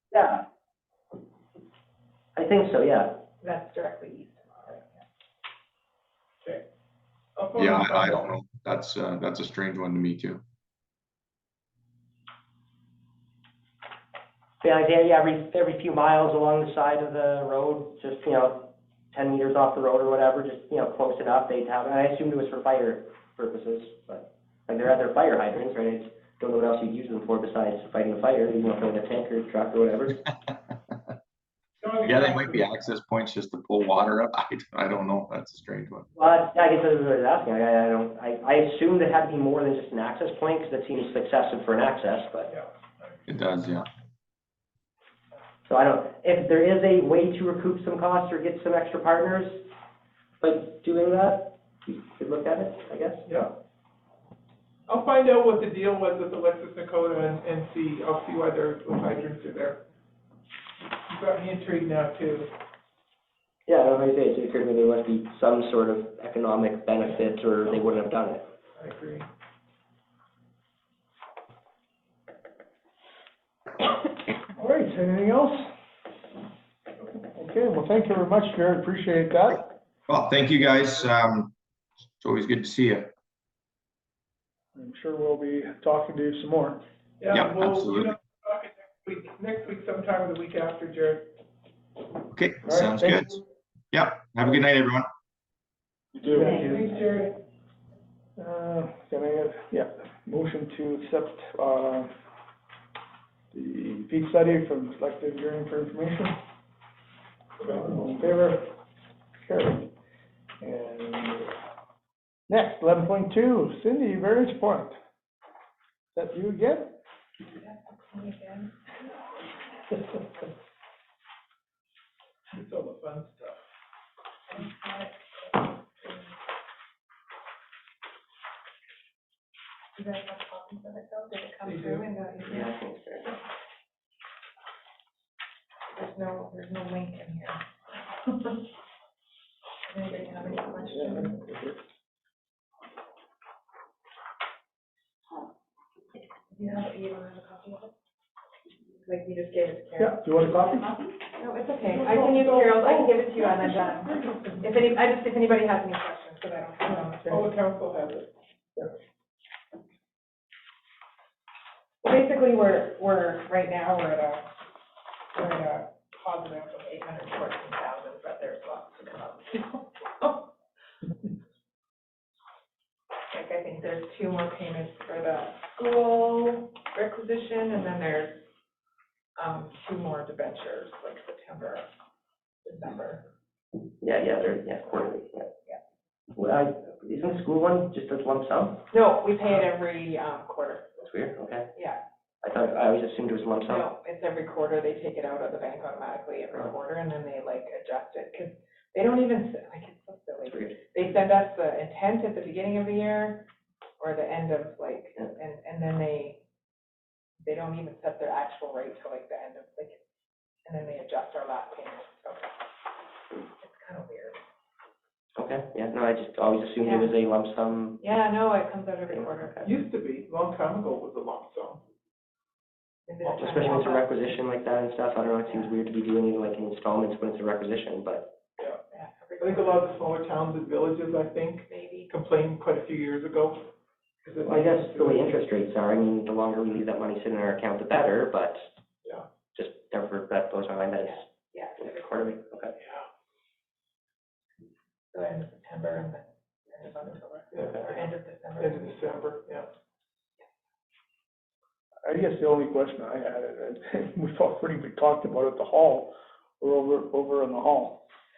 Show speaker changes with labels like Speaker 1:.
Speaker 1: Yeah. I think so, yeah.
Speaker 2: That's directly east of it.
Speaker 3: Up on
Speaker 4: Yeah,
Speaker 3: the-
Speaker 4: I I don't know. That's, uh, that's a strange one to me too.
Speaker 1: The idea, yeah, every, every few miles along the side of the road, just, you know, ten meters off the road or whatever, just, you know, close enough, they'd have, and I assumed it was for fire purposes, but, like, they're at their fire hydrants, right? I just Don't know what else you'd use them for besides fighting a fire, you know, for like a tank or truck or whatever.
Speaker 4: Yeah, they might be access points just to pull water up. I, I don't know. That's a strange one.
Speaker 1: Well, I guess that's what I was asking, I, I don't, I, I assumed it had to be more than just an access point, because it seems excessive for an access, but.
Speaker 3: Yeah.
Speaker 4: It does, yeah.
Speaker 1: So I don't, if there is a way to recoup some costs or get some extra partners by doing that, we could look at it, I guess.
Speaker 3: Yeah. I'll find out what the deal was with Alexis Nakota and, and see, I'll see why their little hydrants are there. You got me intrigued now too.
Speaker 1: Yeah, I don't know, like I say, it occurred to me there must be some sort of economic benefit or they wouldn't have done it.
Speaker 3: I agree.
Speaker 5: All right, anything else? Okay, well, thank you very much, Jared, appreciate that.
Speaker 4: Well, thank you guys. Um, it's always good to see you.
Speaker 5: I'm sure we'll be talking to you some more.
Speaker 4: Yeah,
Speaker 3: Yeah, well, you
Speaker 4: absolutely.
Speaker 3: know, talk it next week, next week sometime or the week after, Jared.
Speaker 4: Okay,
Speaker 5: All right,
Speaker 4: sounds
Speaker 5: thank
Speaker 4: good. Yeah, have a good night, everyone.
Speaker 5: You do.
Speaker 2: Thank you.
Speaker 3: Thanks, Jared.
Speaker 5: Uh, can I, have- yeah, motion to accept, uh, the peak study from selective hearing for information. All in favor? Carried. And next, eleven point two, Cindy, variance point. Is that you again?
Speaker 3: It's all the fun stuff.
Speaker 2: You guys have copies of it though? Did
Speaker 3: They
Speaker 2: it come through
Speaker 3: do.
Speaker 2: and got you?
Speaker 1: Yeah, I think
Speaker 2: so. There's no, there's no link in here. Anybody have any questions? Do you have, you don't have a copy of it? Like you just gave it to Carol?
Speaker 5: Yeah, do you want a copy?
Speaker 2: No, it's okay. I can use Carol's, I can give it to you on that done. If any, I just, if anybody has any questions, because I don't have. them.
Speaker 3: All the council has it.
Speaker 2: Well, Basically, we're, we're, right now, we're at a, we're at a positive of eight hundred fourteen thousand, but there's lots to come up. still. Like, I think there's two more payments for the school requisition, and then there's, um, two more debentures, like September, December.
Speaker 1: Yeah, yeah, they're, yeah, quarterly, yeah. Well, I, isn't the school one just a lump sum?
Speaker 2: No, we pay it every, um, quarter,
Speaker 1: That's weird, okay.
Speaker 2: yeah.
Speaker 1: I thought, I always assumed it was lump sum.
Speaker 2: No, it's every quarter, they take it out of the bank automatically every
Speaker 1: Oh.
Speaker 2: quarter, and then they like adjust it, because they don't even, s- like, it's so
Speaker 1: That's
Speaker 2: silly.
Speaker 1: weird.
Speaker 2: They send us the intent at the beginning of the year, or the end of like,
Speaker 1: Yeah.
Speaker 2: and, and then they, they don't even set their actual rate till like the end of, like, and then they adjust our last payment, so it's kind of weird.
Speaker 1: Okay, yeah, no, I just always assumed it was a lump sum.
Speaker 2: Yeah, no, it comes out every quarter.
Speaker 3: Used to be, long time ago was a lump sum.
Speaker 2: Is it a time
Speaker 1: Especially when it's a
Speaker 2: lapse?
Speaker 1: requisition like that and stuff, I don't know, it seems weird to be doing like installments when it's a requisition, but
Speaker 2: Yeah, every
Speaker 3: I think a lot of the smaller towns and villages, I think,
Speaker 2: Maybe.
Speaker 3: complained quite a few years ago. 'cause it-
Speaker 1: Well, I guess the way interest rates are, I mean, the longer we leave that money sitting in our account, the better, but
Speaker 3: Yeah.
Speaker 1: just never, that blows my mind, that is
Speaker 2: Yeah, it's every
Speaker 1: quarterly, okay.
Speaker 2: So end of September and then end of October, or
Speaker 3: Yeah,
Speaker 2: end of December.
Speaker 3: End of December, yeah.
Speaker 5: I guess the only question I had, and we've already been talked about at the hall, or over, over in the hall,